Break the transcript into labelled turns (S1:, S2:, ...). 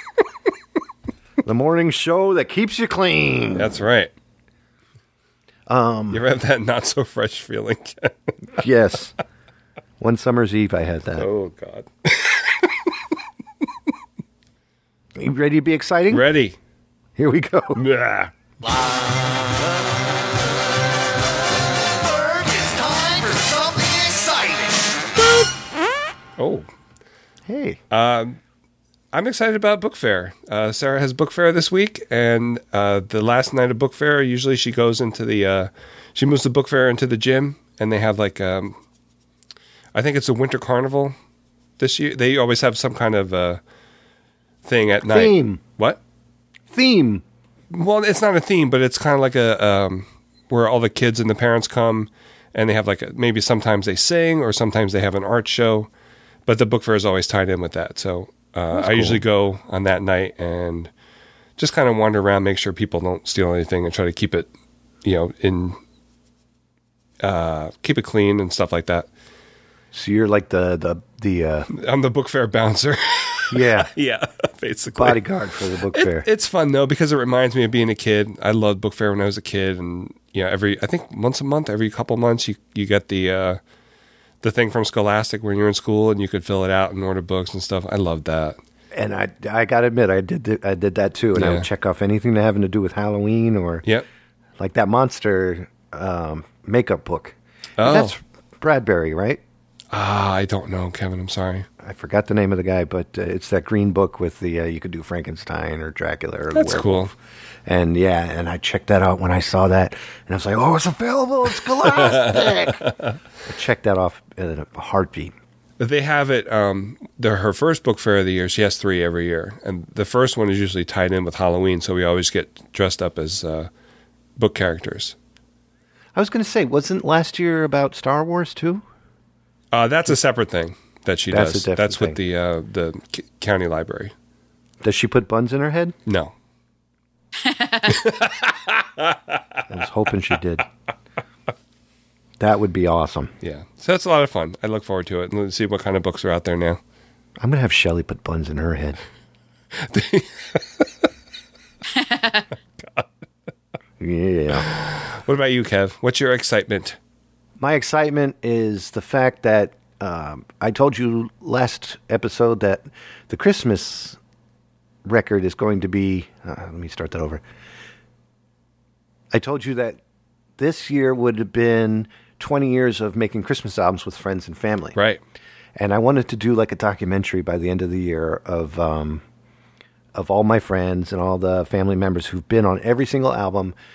S1: the morning show that keeps you clean.
S2: That's right. Um, you ever have that not so fresh feeling?
S1: Yes. One summer's eve, I had that.
S2: oh God.
S1: You ready to be exciting?
S2: Ready?
S1: Here we go.
S2: Yeah.
S3: It's time for something exciting.
S2: Oh.
S1: Hey.
S2: Uh, I'm excited about book fair. Uh, Sarah has book fair this week, and uh, the last night of book fair, usually she goes into the, uh, she moves the book fair into the gym, and they have like, um, I think it's a winter carnival this year. They always have some kind of uh, thing at night.
S1: Theme.
S2: What?
S1: Theme.
S2: Well, it's not a theme, but it's kind of like a um, where all the kids and the parents come, and they have like a, maybe sometimes they sing or sometimes they have an art show, but the book fair is always tied in with that. So uh, I usually go on that night and just kind of wander around, make sure people don't steal anything, and try to keep it, you know, in uh, keep it clean and stuff like that.
S1: So you're like the the the uh,
S2: I'm the book fair bouncer.
S1: yeah
S2: yeah, basically
S1: bodyguard for the book
S2: It-
S1: fair.
S2: It's fun though because it reminds me of being a kid. I loved book fair when I was a kid, and you know, every I think once a month, every couple months, you you get the uh, the thing from Scholastic when you're in school, and you could fill it out and order books and stuff. I loved that.
S1: and I, I gotta admit, I did, th- I did that too, and I
S2: Yeah.
S1: would check off anything that having to do with Halloween or
S2: Yep.
S1: like that monster um, makeup book.
S2: Oh.
S1: That's Bradbury, right?
S2: Ah, I don't know, Kevin. I'm sorry.
S1: I forgot the name of the guy, but uh, it's that green book with the uh, you could do Frankenstein or Dracula or
S2: That's
S1: werewolf. And yeah, and I checked that out when I saw that, and I was like, "Oh, it's available! It's Scholastic." I checked that off in a heartbeat.
S2: They have it. Um, the, her first book fair of the year. She has three every year, and the first one is usually tied in with Halloween, so we always get dressed up as uh, book characters.
S1: I was going to say, wasn't last year about Star Wars too?
S2: Uh, that's a separate thing that she
S1: That's a
S2: does.
S1: different
S2: that's
S1: thing.
S2: with the uh, the c- county library.
S1: Does she put buns in her head?
S2: No,
S1: I was hoping she did. That would be awesome.
S2: yeah. So that's a lot of fun. I look forward to it and let's see what kind of books are out there now.
S1: I'm going to have Shelly put buns in her head. yeah.
S2: What about you, Kev? What's your excitement?
S1: My excitement is the fact that um, I told you last episode that the Christmas record is going to be. Uh, let me start that over. I told you that this year would have been 20 years of making Christmas albums with friends and family.
S2: Right.
S1: And I wanted to do like a documentary by the end of the year of um, of all my friends and all the family members who've been on every single album.